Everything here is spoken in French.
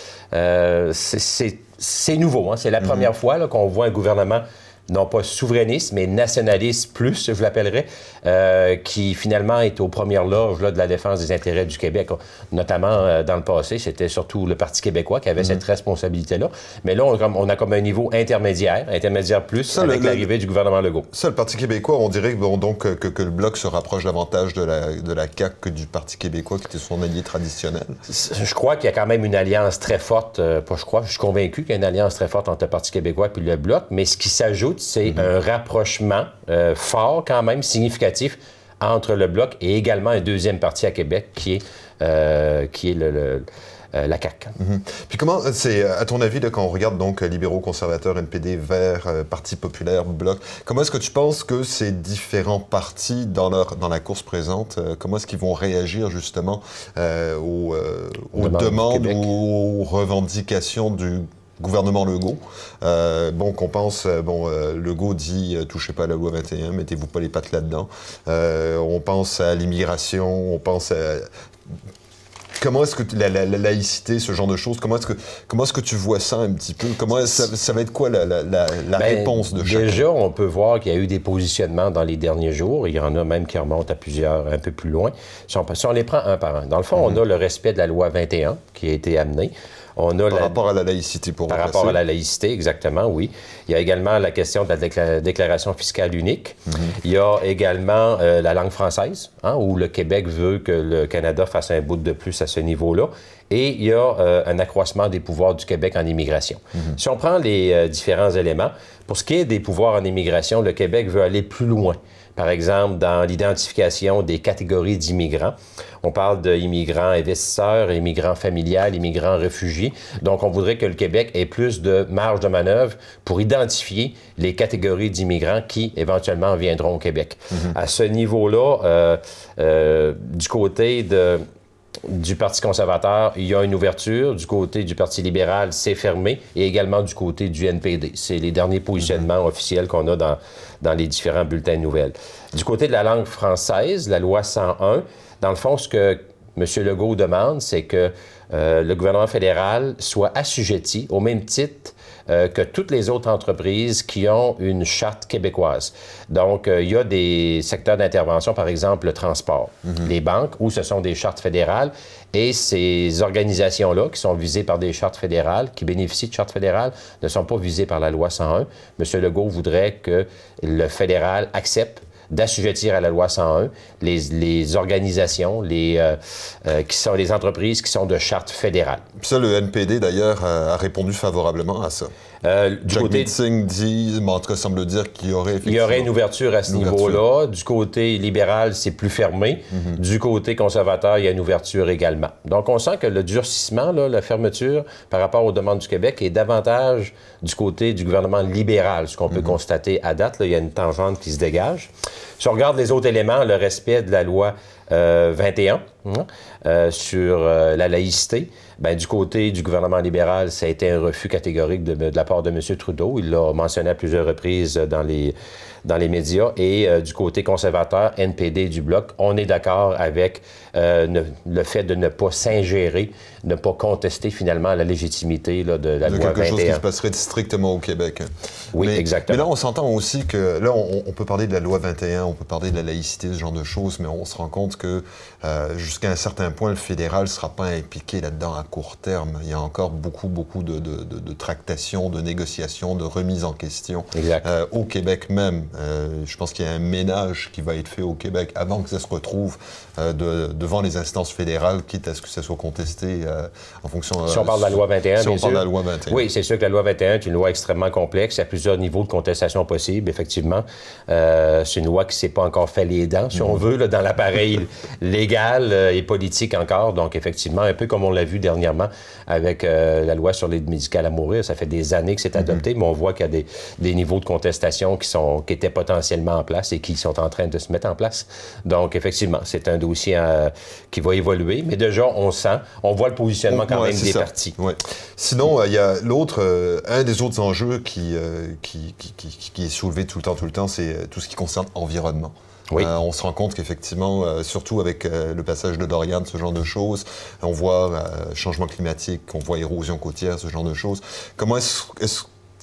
c'est nouveau. Hein. C'est la mm-hmm. première fois qu'on voit un gouvernement non pas souverainiste, mais nationaliste plus, je l'appellerais, euh, qui finalement est aux premières loges là, de la défense des intérêts du Québec. Notamment euh, dans le passé, c'était surtout le Parti québécois qui avait mhm. cette responsabilité-là. Mais là, on, a comme un niveau intermédiaire, intermédiaire plus, avec l'arrivée du gouvernement Legault. Ça, le Parti québécois, on dirait bon, donc que, que, le Bloc se rapproche davantage de la, de la CAQ que du Parti québécois, qui était son allié traditionnel. Je crois qu'il y a quand même une alliance très forte, euh, pas je crois, je suis convaincu qu'il y a une alliance très forte entre le Parti québécois et le Bloc, mais ce qui s'ajoute, c'est mhm. un rapprochement euh, fort quand même, significatif, entre le Bloc et également un deuxième parti à Québec qui est, euh, qui est le, euh, la CAQ. Mhm. Puis comment, c'est à ton avis, quand on regarde donc libéraux, conservateurs, NPD, Verts, Parti populaire, Bloc, comment est-ce que tu penses que ces différents partis dans, leur, dans la course présente, comment est-ce qu'ils vont réagir justement aux, aux demandes ou aux revendications du gouvernement Legault. Euh, bon, qu'on pense, euh, bon, euh, Legault dit touchez pas à la loi 21, mettez-vous pas les pattes là-dedans. on pense à l'immigration, on pense à comment est-ce que la, laïcité, ce genre de choses, comment est-ce que comment est-ce que tu vois ça un petit peu? Comment ça, va être quoi la, ben, réponse de chacun? Déjà, on peut voir qu'il y a eu des positionnements dans les derniers jours. Il y en a même qui remontent à plusieurs un peu plus loin. Si on, les prend un par un. Dans le fond, on mhm. a le respect de la loi 21 qui a été amené. On a par rapport à la laïcité, pour Par rapport à la laïcité, exactement, oui. Il y a également la question de la déclaration fiscale unique. Mhm. Il y a également euh, la langue française, hein, où le Québec veut que le Canada fasse un bout de plus à ce niveau-là. Et il y a euh, un accroissement des pouvoirs du Québec en immigration. Mhm. Si on prend les euh, différents éléments, pour ce qui est des pouvoirs en immigration, le Québec veut aller plus loin par exemple, dans l'identification des catégories d'immigrants. On parle d'immigrants investisseurs, immigrants familiales, immigrants réfugiés. Donc, on voudrait que le Québec ait plus de marge de manœuvre pour identifier les catégories d'immigrants qui, éventuellement, viendront au Québec. Mm-hmm. À ce niveau-là, euh, euh, du côté de du Parti conservateur, il y a une ouverture. Du côté du Parti libéral, c'est fermé. Et également du côté du NPD. C'est les derniers positionnements mhm. officiels qu'on a dans, dans les différents bulletins de nouvelles. Du côté de la langue française, la loi 101, dans le fond, ce que M. Legault demande, c'est que euh, le gouvernement fédéral soit assujetti au même titre euh, que toutes les autres entreprises qui ont une charte québécoise. Donc, euh, il y a des secteurs d'intervention, par exemple le transport, mhm. les banques, où ce sont des chartes fédérales, et ces organisations-là, qui sont visées par des chartes fédérales, qui bénéficient de chartes fédérales, ne sont pas visées par la loi 101. M. Legault voudrait que le fédéral accepte d'assujettir à la loi 101 les, les organisations, les, euh, euh, qui sont les entreprises qui sont de charte fédérale. Ça, le NPD, d'ailleurs, a répondu favorablement à ça. Euh, du côté Meeting dit, mais en tout cas, semble dire qu'il y aurait Il y aurait une ouverture à ce niveau-là. Du côté libéral, c'est plus fermé. Mhm. Du côté conservateur, il y a une ouverture également. Donc, on sent que le durcissement, là, la fermeture par rapport aux demandes du Québec est davantage du côté du gouvernement libéral, ce qu'on peut mhm. constater à date. Là, il y a une tangente qui se dégage. Si on regarde les autres éléments, le respect de la loi 21 euh, hein, euh, sur euh, la laïcité. Ben, du côté du gouvernement libéral, ça a été un refus catégorique de, la part de M. Trudeau. Il l'a mentionné à plusieurs reprises dans les, médias. Et du côté conservateur, NPD du Bloc, on est d'accord avec le fait de ne pas s'ingérer, ne pas contester finalement la légitimité là, de la de loi quelque chose qui se passerait strictement au Québec. Oui, exactement. Mais là, on s'entend aussi que, là, on, peut parler de la loi 21, on peut parler de la laïcité, ce genre de choses, mais on se rend compte que euh, jusqu'à un certain point, le fédéral ne sera pas impliqué là-dedans à court terme. Il y a encore beaucoup, beaucoup de, de, de, de tractations, de négociations, de remises en question au Québec même. Euh, je pense qu'il y a un ménage qui va être fait au Québec avant que ça se retrouve euh, devant les instances fédérales, quitte à ce que ça soit contesté euh, en fonction... si on parle de la loi 21, si on parle de la loi 21. Oui, c'est sûr que la loi 21 est une loi extrêmement complexe. Il y a plusieurs niveaux de contestation possibles, effectivement. c'est une loi qui ne s'est pas encore fait les dents, si on veut, dans l'appareil légal et politique encore. Donc, effectivement, un peu comme on l'a vu dernièrement avec la loi sur l'aide médicale à mourir. Ça fait des années que c'est adopté, mais on voit qu'il y a des, des, niveaux de contestation qui, sont, qui étaient potentiellement en place et qui sont en train de se mettre en place. Donc, effectivement, c'est un dossier euh, qui va évoluer, mais déjà, on sent, on voit le positionnement quand même des partis. Sinon, euh, il y a l'autre, euh, un des autres enjeux qui, qui, qui, est soulevé tout le temps, tout le temps, c'est tout ce qui concerne l'environnement. on se rend compte qu'effectivement, surtout avec le passage de Dorian, ce genre de choses, on voit changement climatique, on voit érosion côtière, ce genre de choses. Comment est-ce est